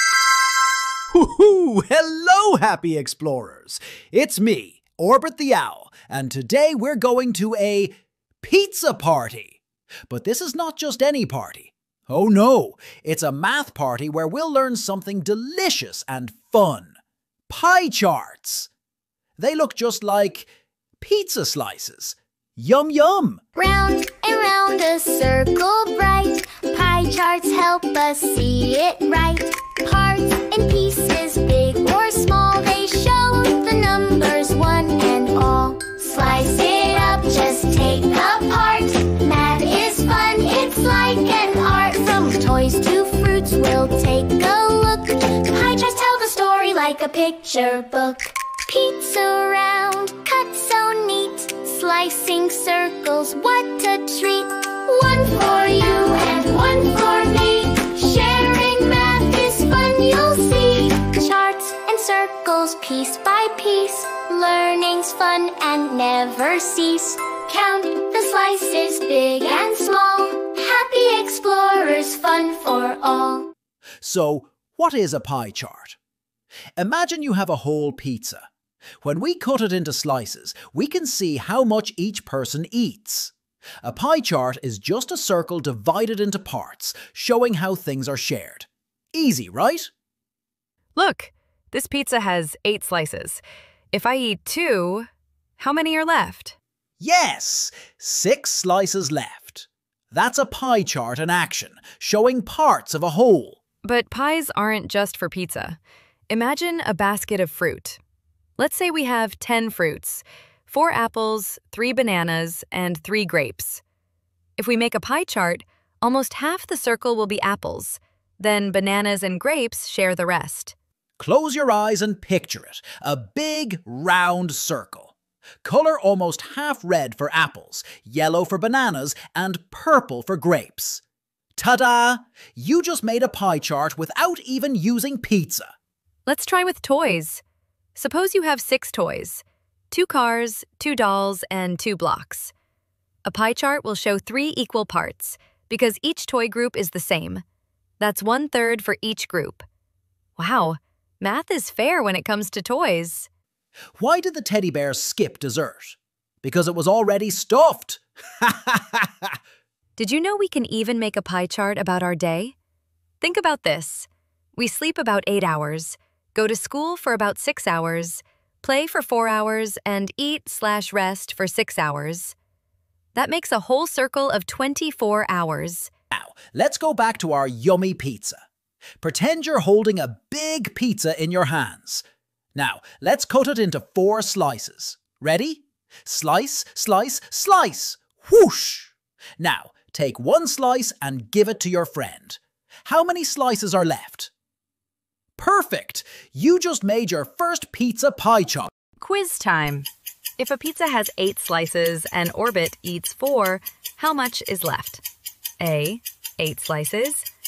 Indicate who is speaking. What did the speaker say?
Speaker 1: Hoo-hoo! Hello, happy explorers! It's me, Orbit the Owl, and today we're going to a pizza party. But this is not just any party. Oh no, it's a math party where we'll learn something delicious and fun. Pie charts! They look just like pizza slices. Yum yum!
Speaker 2: Round and round a circle bright. Pie charts help us see it right. Parts and pieces, big or small, they show the numbers one and all. Slice it up, just take apart. Math is fun, it's like an art. From toys to fruits, we'll take a look. Pie charts tell the story like a picture book. Pizza Slicing circles, what a treat. One for you and one for me. Sharing math is fun, you'll see. Charts and circles, piece by piece. Learning's fun and never cease. Count the slices, big and small. Happy explorers, fun for all.
Speaker 1: So, what is a pie chart? Imagine you have a whole pizza. When we cut it into slices, we can see how much each person eats. A pie chart is just a circle divided into parts, showing how things are shared. Easy, right?
Speaker 3: Look, this pizza has eight slices. If I eat two, how many are left?
Speaker 1: Yes, six slices left. That's a pie chart in action, showing parts of a whole.
Speaker 3: But pies aren't just for pizza. Imagine a basket of fruit. Let's say we have 10 fruits four apples, three bananas, and three grapes. If we make a pie chart, almost half the circle will be apples. Then bananas and grapes share the rest.
Speaker 1: Close your eyes and picture it a big, round circle. Color almost half red for apples, yellow for bananas, and purple for grapes. Ta da! You just made a pie chart without even using pizza.
Speaker 3: Let's try with toys. Suppose you have six toys two cars, two dolls, and two blocks. A pie chart will show three equal parts because each toy group is the same. That's one third for each group. Wow, math is fair when it comes to toys.
Speaker 1: Why did the teddy bear skip dessert? Because it was already stuffed.
Speaker 3: Did you know we can even make a pie chart about our day? Think about this. We sleep about eight hours, go to school for about six hours, play for four hours, and eat slash rest for six hours. That makes a whole circle of 24 hours.
Speaker 1: Now, let's go back to our yummy pizza. Pretend you're holding a big pizza in your hands. Now, let's cut it into four slices. Ready? Slice, slice, slice! Whoosh! Now, take one slice and give it to your friend. How many slices are left? Perfect! You just made your first pizza pie chart.
Speaker 3: Quiz time. If a pizza has eight slices and Orbit eats four, how much is left? A. Eight slices.